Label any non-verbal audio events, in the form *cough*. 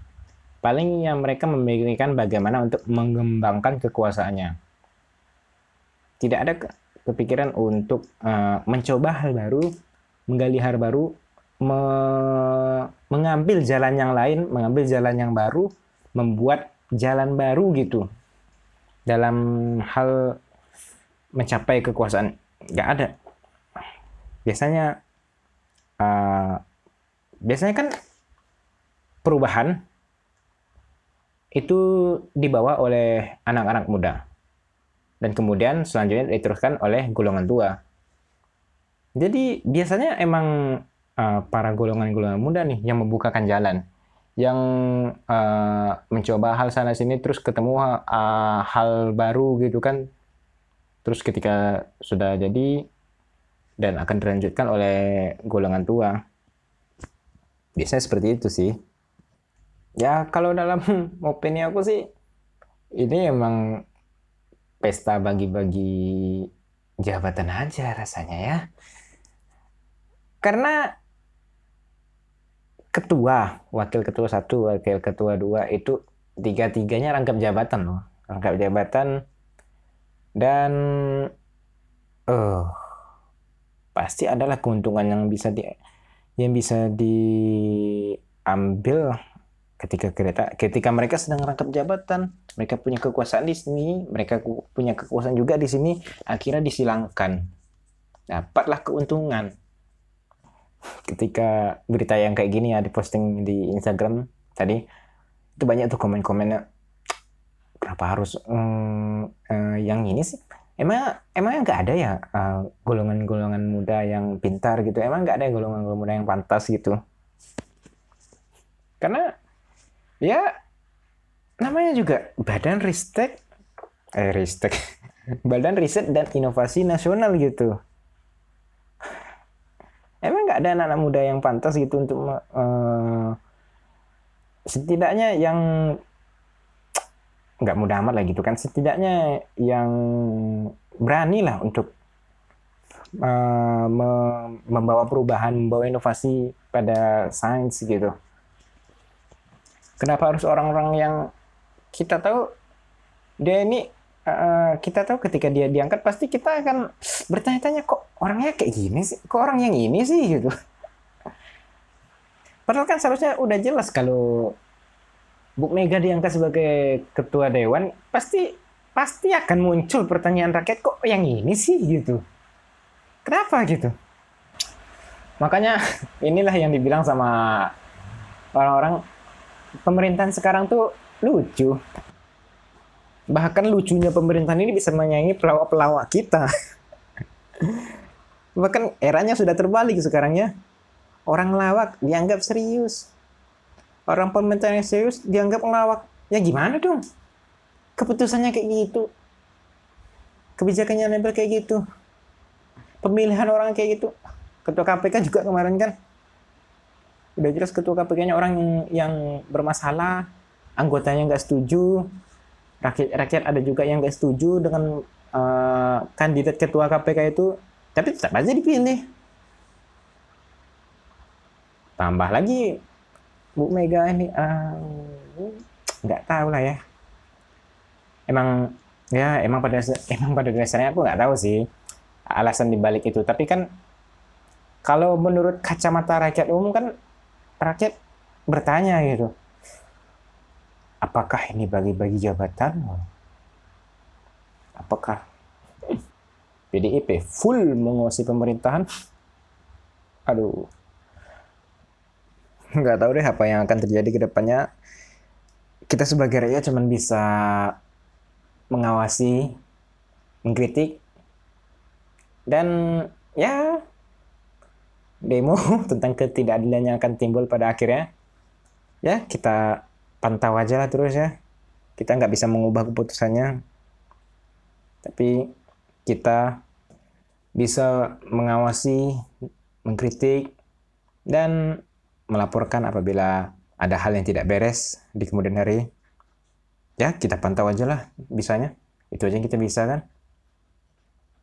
paling yang mereka memikirkan bagaimana untuk mengembangkan kekuasaannya. Tidak ada kepikiran untuk uh, mencoba hal baru, menggali hal baru, me mengambil jalan yang lain, mengambil jalan yang baru, membuat jalan baru gitu dalam hal mencapai kekuasaan. Gak ada. Biasanya, uh, biasanya kan perubahan itu dibawa oleh anak-anak muda. Dan kemudian selanjutnya diteruskan oleh golongan tua. Jadi biasanya emang uh, para golongan-golongan muda nih yang membukakan jalan. Yang uh, mencoba hal sana sini terus ketemu uh, hal baru gitu kan. Terus ketika sudah jadi dan akan dilanjutkan oleh golongan tua. Biasanya seperti itu sih ya kalau dalam *laughs* opini aku sih ini emang pesta bagi-bagi jabatan aja rasanya ya. Karena ketua, wakil ketua satu, wakil ketua dua itu tiga-tiganya rangkap jabatan loh. Rangkap jabatan dan uh, pasti adalah keuntungan yang bisa di yang bisa diambil ketika kereta ketika mereka sedang rangkap jabatan. Mereka punya kekuasaan di sini mereka punya kekuasaan juga di sini akhirnya disilangkan. Dapatlah keuntungan. Ketika berita yang kayak gini ya diposting di Instagram tadi itu banyak tuh komen-komennya kenapa harus um, uh, yang ini sih emang emang nggak ada ya eh, golongan-golongan muda yang pintar gitu? Emang nggak ada golongan-golongan muda yang pantas gitu? Karena ya namanya juga badan riset eh riset *laughs* badan riset dan inovasi nasional gitu. Emang nggak ada anak-anak muda yang pantas gitu untuk uh, setidaknya yang nggak mudah amat lah gitu kan. Setidaknya yang berani lah untuk uh, me membawa perubahan membawa inovasi pada sains gitu. Kenapa harus orang-orang yang kita tahu dia ini uh, kita tahu ketika dia diangkat pasti kita akan bertanya-tanya kok orangnya kayak gini sih? Kok orang yang ini sih? gitu. Padahal kan seharusnya udah jelas kalau Bu Mega diangkat sebagai ketua dewan, pasti pasti akan muncul pertanyaan rakyat kok yang ini sih gitu. Kenapa gitu? Makanya *laughs* inilah yang dibilang sama orang-orang pemerintahan sekarang tuh lucu. Bahkan lucunya pemerintahan ini bisa menyaingi pelawak-pelawak kita. *laughs* Bahkan eranya sudah terbalik sekarang ya. Orang lawak dianggap serius orang pemerintah yang serius dianggap ngelawak. Ya gimana dong? Keputusannya kayak gitu. Kebijakannya nempel kayak gitu. Pemilihan orang kayak gitu. Ketua KPK juga kemarin kan. Udah jelas ketua KPK-nya orang yang, yang bermasalah. Anggotanya nggak setuju. Rakyat rakyat ada juga yang nggak setuju dengan uh, kandidat ketua KPK itu. Tapi tetap aja dipilih. Tambah lagi Bu Mega ini uh, nggak tahu lah ya. Emang ya emang pada *laughs* emang pada dasarnya aku nggak tahu sih alasan dibalik itu. Tapi kan kalau menurut kacamata rakyat umum kan rakyat bertanya gitu apakah ini bagi-bagi jabatan apakah *laughs* PDIP full menguasai pemerintahan? Aduh nggak tahu deh apa yang akan terjadi ke depannya. Kita sebagai rakyat cuma bisa mengawasi mengkritik dan ya demo *laughs* tentang ketidakadilan yang akan timbul pada akhirnya. Ya kita pantau aja lah terus ya. Kita nggak bisa mengubah keputusannya. Tapi kita bisa mengawasi mengkritik dan melaporkan apabila ada hal yang tidak beres di kemudian hari. Ya, kita pantau aja lah bisanya. Itu aja yang kita bisa kan.